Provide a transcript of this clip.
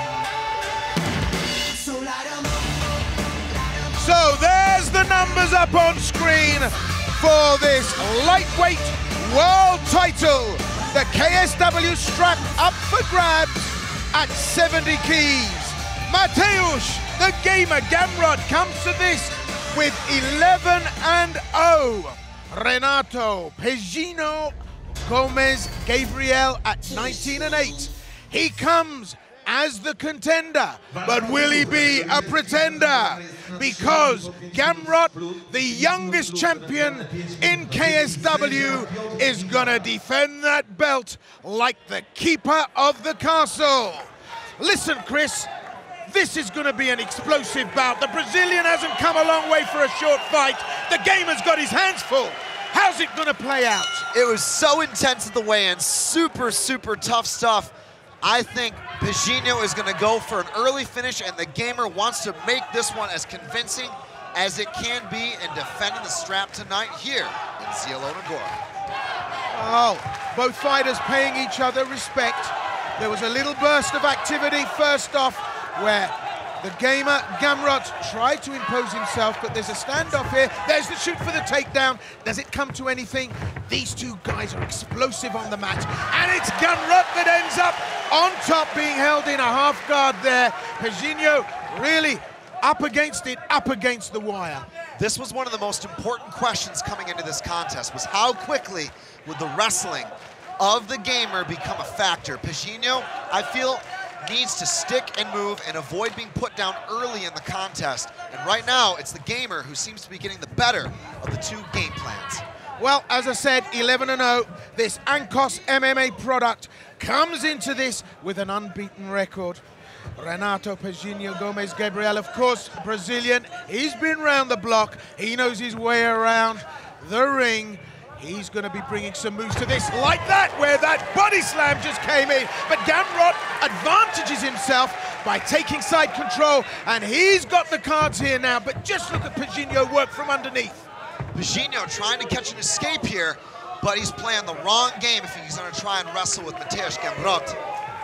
So there's the numbers up on screen for this lightweight world title. The KSW strap up for grabs at 70 keys. Mateusz, the gamer Gamrot, comes to this with 11 and 0. Renato Pegino Gomes Gabriel at 19 and 8. He comes as the contender, but will he be a pretender? Because Gamrot, the youngest champion in KSW, is gonna defend that belt like the keeper of the castle. Listen, Chris, this is going to be an explosive bout. The Brazilian hasn't come a long way for a short fight. The gamer's got his hands full. How's it going to play out? It was so intense at the weigh-in, super, super tough stuff. I think Pagino is going to go for an early finish, and the gamer wants to make this one as convincing as it can be in defending the strap tonight here in Zielona Góra. Oh, both fighters paying each other respect. There was a little burst of activity first off where the gamer Gamrot tried to impose himself, but there's a standoff here. There's the shoot for the takedown. Does it come to anything? These two guys are explosive on the mat, and it's Gamrot that ends up on top, being held in a half guard there. Pagino really up against it, up against the wire. This was one of the most important questions coming into this contest, was how quickly would the wrestling of the gamer become a factor? Pagino, I feel, needs to stick and move and avoid being put down early in the contest. And right now, it's the gamer who seems to be getting the better of the two game plans. Well, as I said, 11 0. This Ankos MMA product comes into this with an unbeaten record. Renato Pagino Gomes Gabriel, of course, Brazilian. He's been round the block. He knows his way around the ring. He's going to be bringing some moves to this, like that, where that body slam just came in. But Gamrot advantages himself by taking side control, and he's got the cards here now. But just look at Pagino work from underneath. Pagino trying to catch an escape here, but he's playing the wrong game if he's going to try and wrestle with Mateusz Gamrot.